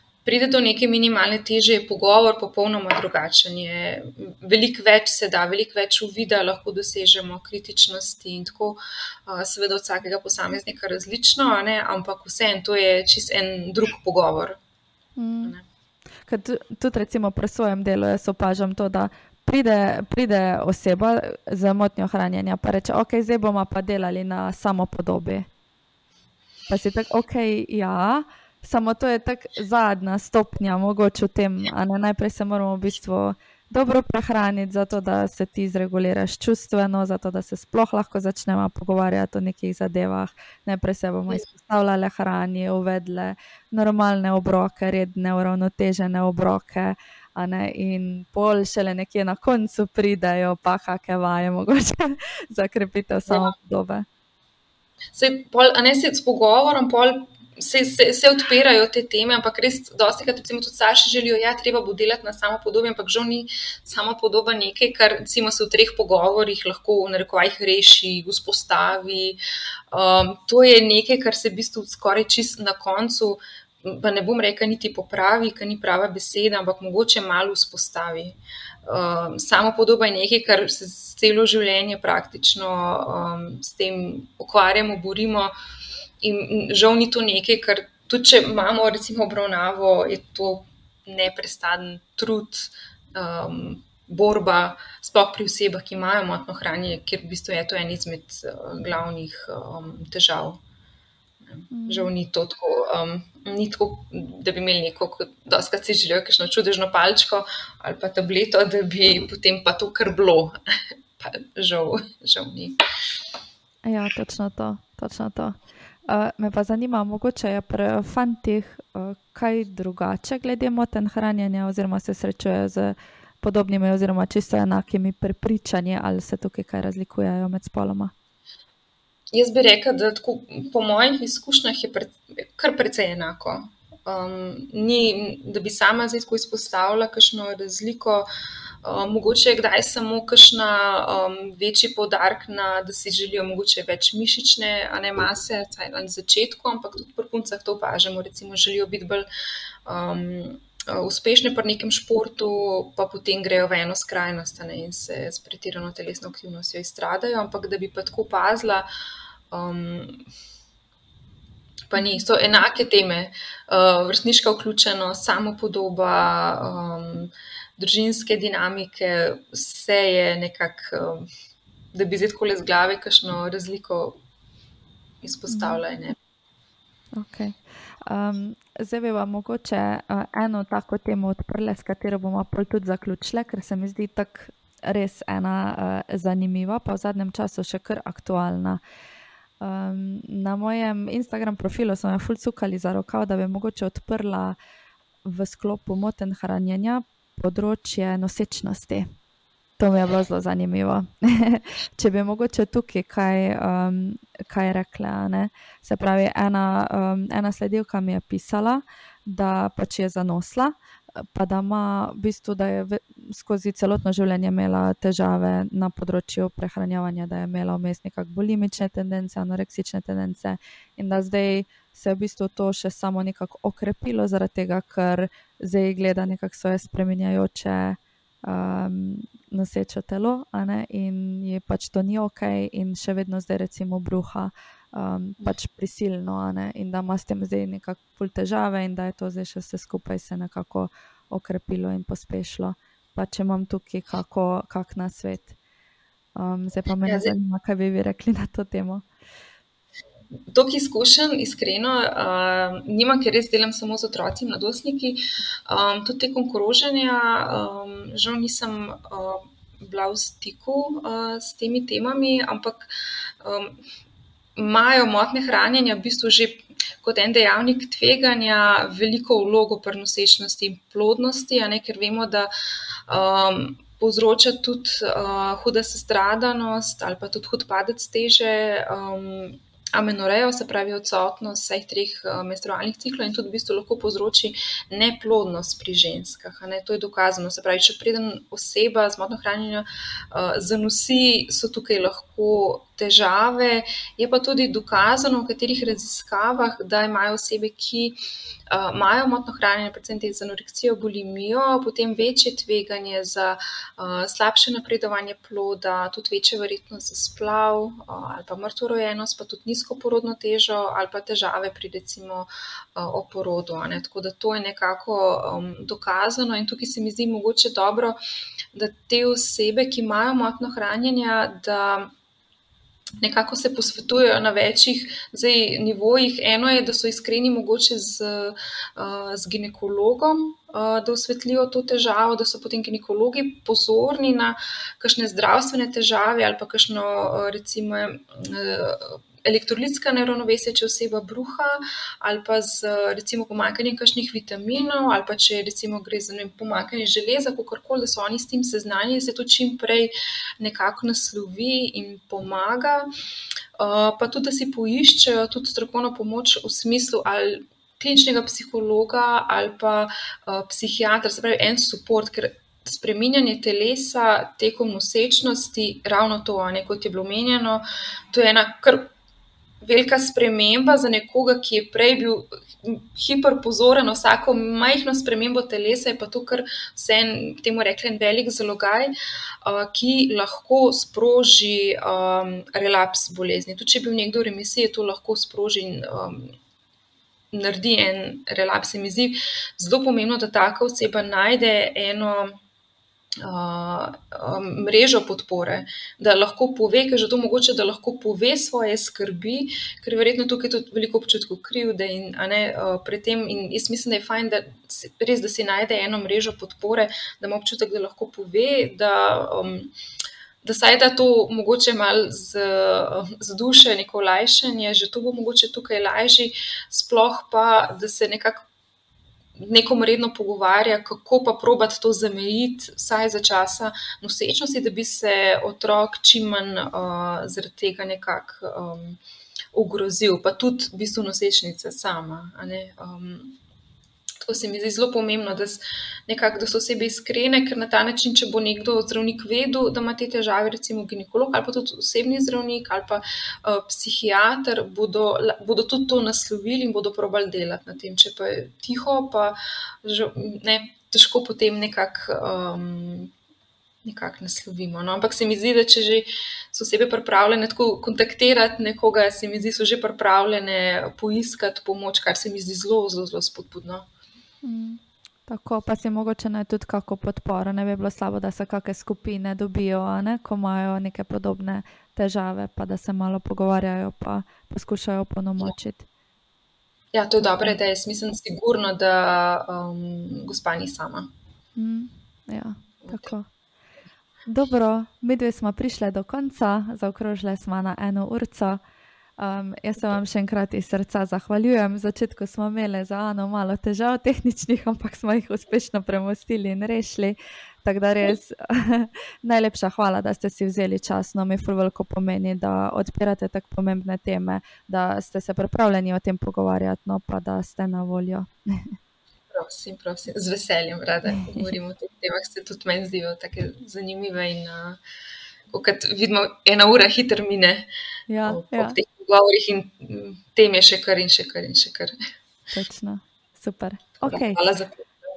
pride do neke minimalne teže, je pogovor popolnoma drugačen. Je veliko več se da, veliko več uvida lahko dosežemo, kritičnosti in tako, seveda od vsakega posameznika različno, ne? ampak vseeno to je čist en drug pogovor. Mm. Tudi, recimo, pri svojem delu jaz opažam to, da pride, pride oseba z motnjo hranjenja in reče: Ok, zdaj bomo pa delali na samopodobi. Pa si tako, ok, ja. Samo to je tako zadnja stopnja, mogoče v tem. Najprej se moramo v bistvu dobro prehraniti, zato da se ti zreguliraš čustveno, zato da se sploh lahko začnemo pogovarjati o nekih zadevah. Najprej se bomo izpostavljali hrani, uvedli normalne obroke, redne, uravnotežene obroke. In pol šele nekje na koncu pridajo, pa kakšne vaje, mogoče za krepitev samo podobe. Se, pol, ne se s pogovorom, pol se, se, se odpirajo te teme, ampak res, dosti krat, recimo, tudi starši želijo, da ja, treba bo delati na samo podobi, ampak žal ni samo podoba nekaj, kar recimo, se v treh pogovorih lahko v narekovajih reši, vzpostavi. Um, to je nekaj, kar se v bistvu skoraj čist na koncu. Pa ne bom rekel, niti popravi, ker ni prava beseda, ampak mogoče malo vzpostavi. Um, samo podoba je nekaj, kar se celo življenje praktično um, s tem ukvarjamo, borimo. In žal ni to nekaj, kar tudi če imamo, recimo, obravnavo, je to neprestaden trud, um, borba, sploh pri osebah, ki imajo motno hranjenje, ker v bistvu je to en izmed uh, glavnih um, težav. Mm. Žal ni to tako, um, ni tako, da bi imeli neko, da si želijo, kakšno čudežno palčko ali pa tableto, da bi potem pa to kar bilo. žal, žal ni. Ja, točno to. Točno to. Uh, me pa zanima, mogoče je pri fantih uh, kaj drugače glede moten hranjenja, oziroma se srečujejo z podobnimi, oziroma čisto enakimi prepričanji, ali se tukaj kaj razlikujejo med spoloma. Jaz bi rekel, da tako, po mojih izkušnjah je pre, kar precej enako. Um, ni, da bi sama zdaj izpostavila kakšno razliko. Uh, mogoče je kdaj samo kakšna um, večji podarek na, da si želijo mogoče več mišične, ne mase, na začetku, ampak tudi pri puncah to opažamo, recimo želijo biti bolj um, uspešne pri nekem športu, pa potem grejo v eno skrajnost ne, in se s pretirano telesno aktivnostjo izstradajo, ampak da bi pa tako pazila. Um, Pa ni, so enake teme, uh, vrstniška vključenost, samopodoba, um, družinske dinamike, vse je nekako, um, da bi zdaj tako le z glave, kakšno razliko izpostavljanje. Okay. Um, zdaj bi vam mogoče uh, eno tako temo odprli, s katero bomo tudi zaključili, ker se mi zdi tako res ena uh, zanimiva, pa v zadnjem času še kar aktualna. Um, na mojem Instagram profilu so me fulcukali za rokav, da bi mogoče odprla v sklopu moten hranjenja področje nosečnosti. To mi je bilo zelo zanimivo. Če bi mogoče tukaj kaj, um, kaj rekla. Ne? Se pravi, ena, um, ena sledilka mi je pisala, da pač je zanosla pa da ima v bistvu, da je skozi celotno življenje imela težave na področju prehranjevanja, da je imela vmes nekako bulimične tendence, anoreksične tendence in da zdaj se je v bistvu to še samo nekako okrepilo, zaradi tega, ker zdaj gleda nekako svoje spremenjajoče um, noseče telo in je pač to ni ok, in še vedno zdaj recimo bruha. Um, pač prisilno, in da ima s tem zdaj nekako pol težave, in da je to zdaj še vse skupaj se nekako okrepilo in pospešilo. Pa če imam tukaj kako, kak na svet. Um, zdaj pa me ja, zanima, kaj bi vi rekli na to temo. Tok izkušen, iskreno, uh, nimam, ker res delam samo z otroci, mladostniki. Um, tudi tekom koroženja, um, žal nisem uh, bila v stiku uh, s temi temami, ampak um, imajo motne hranjenja v bistvu že kot en dejavnik tveganja veliko vlogo pri nosečnosti in plodnosti, ne, ker vemo, da. Um, Povzroča tudi uh, huda sestradanost ali pa tudi hud padec teže, um, amenorejo, se pravi odsotnost vseh treh uh, menstrualnih ciklov in tudi v bistvu lahko povzroči neplodnost pri ženskah. Ne? To je dokazano. Se pravi, če preden oseba z motno hranjenjem uh, zanosi, so tukaj lahko težave. Je pa tudi dokazano v katerih raziskavah, da imajo osebe, ki uh, imajo motno hranjenje, predvsem te z anoreksijo, bulimijo, potem večje tveganje za uh, slabše napredovanje ploda, tudi večja verjetnost za splav uh, ali pa mrtvo rojenost, pa tudi nizko porodno težo ali pa težave pri recimo uh, oporodu. Tako da to je nekako um, dokazano in tukaj se mi zdi mogoče dobro, da te osebe, ki imajo motno hranjenje, da nekako se posvetujejo na večjih zdaj, nivojih. Eno je, da so iskreni mogoče z, uh, z ginekologom, uh, da osvetlijo to težavo, da so potem ginekologi pozorni na kakšne zdravstvene težave ali pa kakšno, uh, recimo, elektrolitska neravnovesja, če oseba bruha, ali pa z recimo pomankanjem kakšnih vitaminov, ali pa če recimo gre za pomankanje železa, kakorkoli, da so oni s tem seznanjeni, da se to čim prej nekako naslovi in pomaga. Uh, pa tudi, da si poiščejo tudi strokovno pomoč v smislu ali kliničnega psihologa ali pa uh, psihiatra, se pravi en support, ker. Spreminjanje telesa tekom nosečnosti, ravno to, ne, kot je bilo omenjeno, to je ena kar velika sprememba za nekoga, ki je prej bil hiperpozoren na vsako majhno spremembo telesa, je pa to, kar vse en, temu rekli, en velik zalogaj, uh, ki lahko sproži um, relaps bolezni. Tudi če je bil nekdo v remisiji, to lahko sproži. Um, Naredi en relaps, mi zdi zelo pomembno, da taka oseba najde eno mrežo podpore, da lahko pove, ker že to mogoče, da lahko pove svoje skrbi, ker verjetno tukaj tudi veliko občutkov krivde in ne, pred tem. In jaz mislim, da je fajn, da res, da si najde eno mrežo podpore, da ima občutek, da lahko pove, da. Um, Da saj da to mogoče malo z, z duše, neko olajšanje, že to bo mogoče tukaj lažje, sploh pa, da se nekako nekom redno pogovarja, kako pa probati to zamejiti, vsaj za časa nosečnosti, da bi se otrok čim manj uh, zaradi tega nekako um, ogrozil, pa tudi v bistvu nosečnica sama. To se mi zdi zelo pomembno, da, nekak, da so osebe iskrene, ker na ta način, če bo nekdo zdravnik vedel, da ima te težave, recimo ginekolog ali pa tudi osebni zdravnik ali pa uh, psihiater, bodo, bodo tudi to naslovili in bodo probali delati na tem. Če pa je tiho, pa že, ne, težko potem nekako. Um, Nekako naslovimo. No? Ampak se mi zdi, da če že so osebe pripravljene tako kontaktirati nekoga, se mi zdi, so že pripravljene poiskati pomoč, kar se mi zdi zelo, zelo, zelo spodbudno. Mm. Tako pa si mogoče naj tudi kako podporo. Ne bi bilo slabo, da se kakšne skupine dobijo, ne? ko imajo neke podobne težave, pa da se malo pogovarjajo in poskušajo ponomočiti. Ja, to je dobro, da je smiselno, sigurno, da um, gospa ni sama. Mm, ja, tako. Dobro, mi dve smo prišli do konca, zaokrožili smo na eno urco. Um, jaz se vam še enkrat iz srca zahvaljujem. V začetku smo imeli za Ano malo težav tehničnih, ampak smo jih uspešno premostili in rešili. Tako da res najlepša hvala, da ste si vzeli čas. No, mi fulveliko pomeni, da odpirate tako pomembne teme, da ste se pripravljeni o tem pogovarjati, no pa da ste na voljo. prosim, prosim, z veseljem, rada govorim o teh temah, se tudi meni zdijo tako zanimive. In, uh, kot vidimo, ena ura hitro mine ja, ob, ja. ob teh pogovorih, in mm, tem je še kar in še kar in še kar. Točno, super. Okay. Hvala za to.